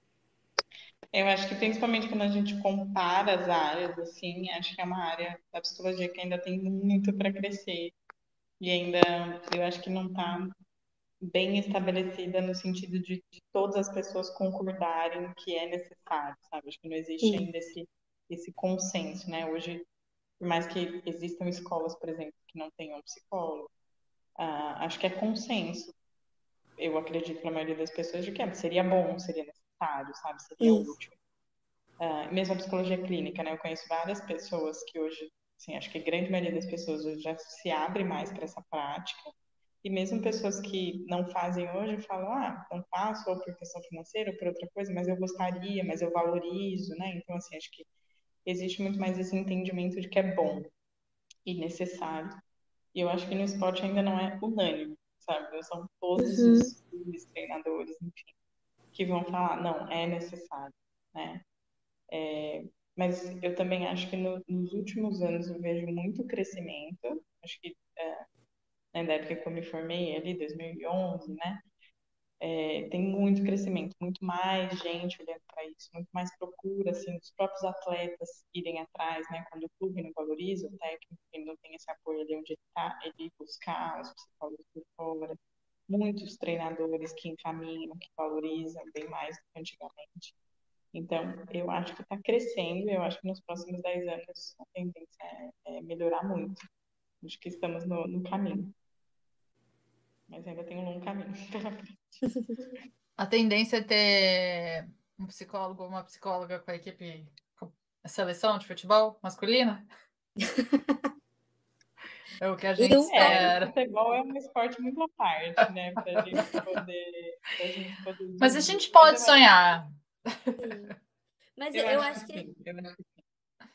Eu acho que principalmente quando a gente compara as áreas, assim, acho que é uma área da psicologia que ainda tem muito para crescer. E ainda eu acho que não está bem estabelecida no sentido de, de, todas as pessoas concordarem que é necessário, sabe? Acho que não existe Sim. ainda esse, esse consenso, né? Hoje, por mais que existam escolas, por exemplo, que não tenham psicólogo, uh, acho que é consenso. Eu acredito para a maioria das pessoas de que é, seria bom, seria necessário sabe? Seria Isso. útil. Uh, mesmo a psicologia clínica, né? Eu conheço várias pessoas que hoje, assim, acho que a grande maioria das pessoas hoje já se abre mais para essa prática. E mesmo pessoas que não fazem hoje falam, ah, não faço, ou por questão financeira, ou por outra coisa, mas eu gostaria, mas eu valorizo, né? Então, assim, acho que existe muito mais esse entendimento de que é bom e necessário. E eu acho que no esporte ainda não é unânime, sabe? São todos uhum. os treinadores, enfim que vão falar, não, é necessário, né? É, mas eu também acho que no, nos últimos anos eu vejo muito crescimento, acho que é, né, da época que eu me formei ali, 2011, né? é, tem muito crescimento, muito mais gente olhando para isso, muito mais procura, assim, dos próprios atletas irem atrás, né? Quando o clube não valoriza, o técnico não tem esse apoio ali onde ele está, ele buscar os psicólogos por fora, muitos treinadores que encaminham, que valorizam bem mais do que antigamente. Então, eu acho que está crescendo, eu acho que nos próximos 10 anos a tendência é, é melhorar muito. Acho que estamos no, no caminho. Mas ainda tem um longo caminho pela frente. A tendência é ter um psicólogo ou uma psicóloga com a equipe, com a seleção de futebol masculina? É o que a gente eu, espera. É, futebol é um esporte muito à parte, né? Pra gente poder. Pra gente poder Mas a gente pode sonhar. Mas eu, eu acho, acho que.